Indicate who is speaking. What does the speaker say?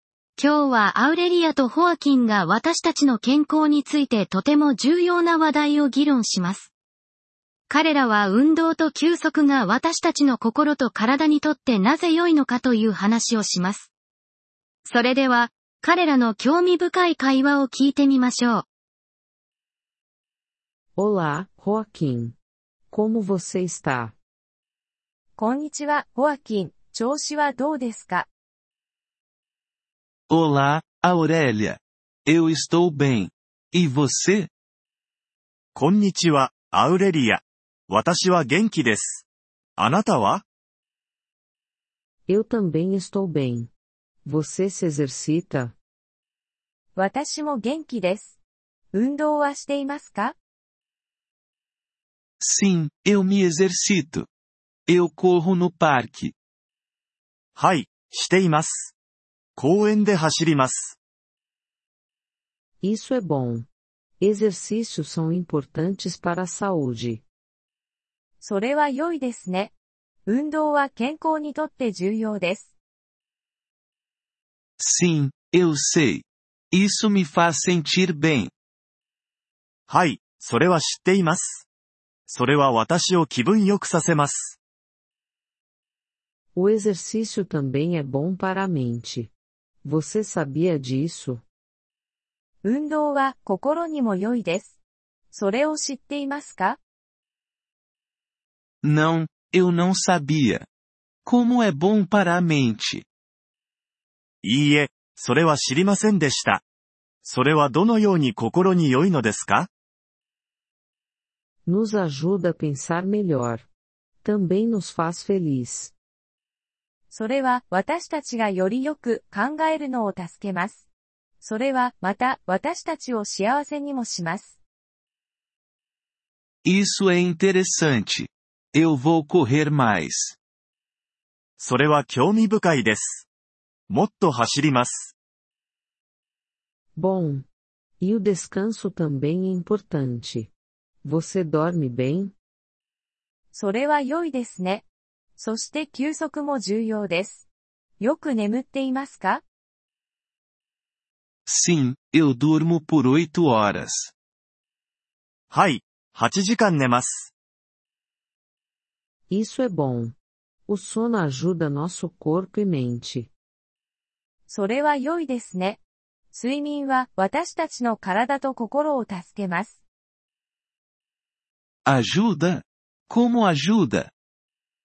Speaker 1: 今日はアウレリアとホアキンが私たちの健康についてとても重要な話題を議論します。彼らは運動と休息が私たちの心と体にとってなぜ良いのかという話をします。それでは、彼らの興味深い会話を聞いてみましょう。
Speaker 2: Olá, Joaquim. Como você está?
Speaker 3: こんにちは、ホアキン。調子はどうですか
Speaker 4: Olá, Aurélia. Eu estou bem. E você?
Speaker 5: こんにちは、アウレリア。私は元気です。あなたは
Speaker 2: Eu também estou bem. Você se exercita?
Speaker 3: 私も元気です。運動はしていますか
Speaker 4: Sim, eu me exercito. Eu corro no parque.
Speaker 5: はい、しています。公園で走ります。
Speaker 2: Isso é bom. Exercícios são importantes para a saúde.
Speaker 3: それは良いですね。運動は健康にとって重要です。
Speaker 4: Sim, eu sei. Isso me faz sentir bem.
Speaker 5: はい、それは知っています。それは私を気分良くさせます。
Speaker 2: O exercício também é bom para a mente. Você sabia disso?
Speaker 4: Não, eu não sabia. Como é bom para a mente.
Speaker 5: いいえ、それは知りませんでした。それはどのように心に良いのですか
Speaker 2: Nos ajuda a pensar melhor. Também nos faz feliz.
Speaker 3: それは私たちがよりよく考えるのを助けます。それはまた私たちを幸せにもします。
Speaker 4: Isso é interessante. Eu vou correr mais.
Speaker 5: それは興味深いです。もっと走ります。
Speaker 2: Bom. E o descanso também é importante. Você dorme bem?
Speaker 3: それは良いですね。そして休息も重要です。よく眠っていますか
Speaker 4: Sim, eu durmo por oito horas.
Speaker 5: はい、8時間寝ます。
Speaker 2: Isso é bom. O sono ajuda nosso corpo e mente.
Speaker 3: それは良いですね。睡眠は私たちの体と心を助けます。
Speaker 4: Ajuda? Como ajuda?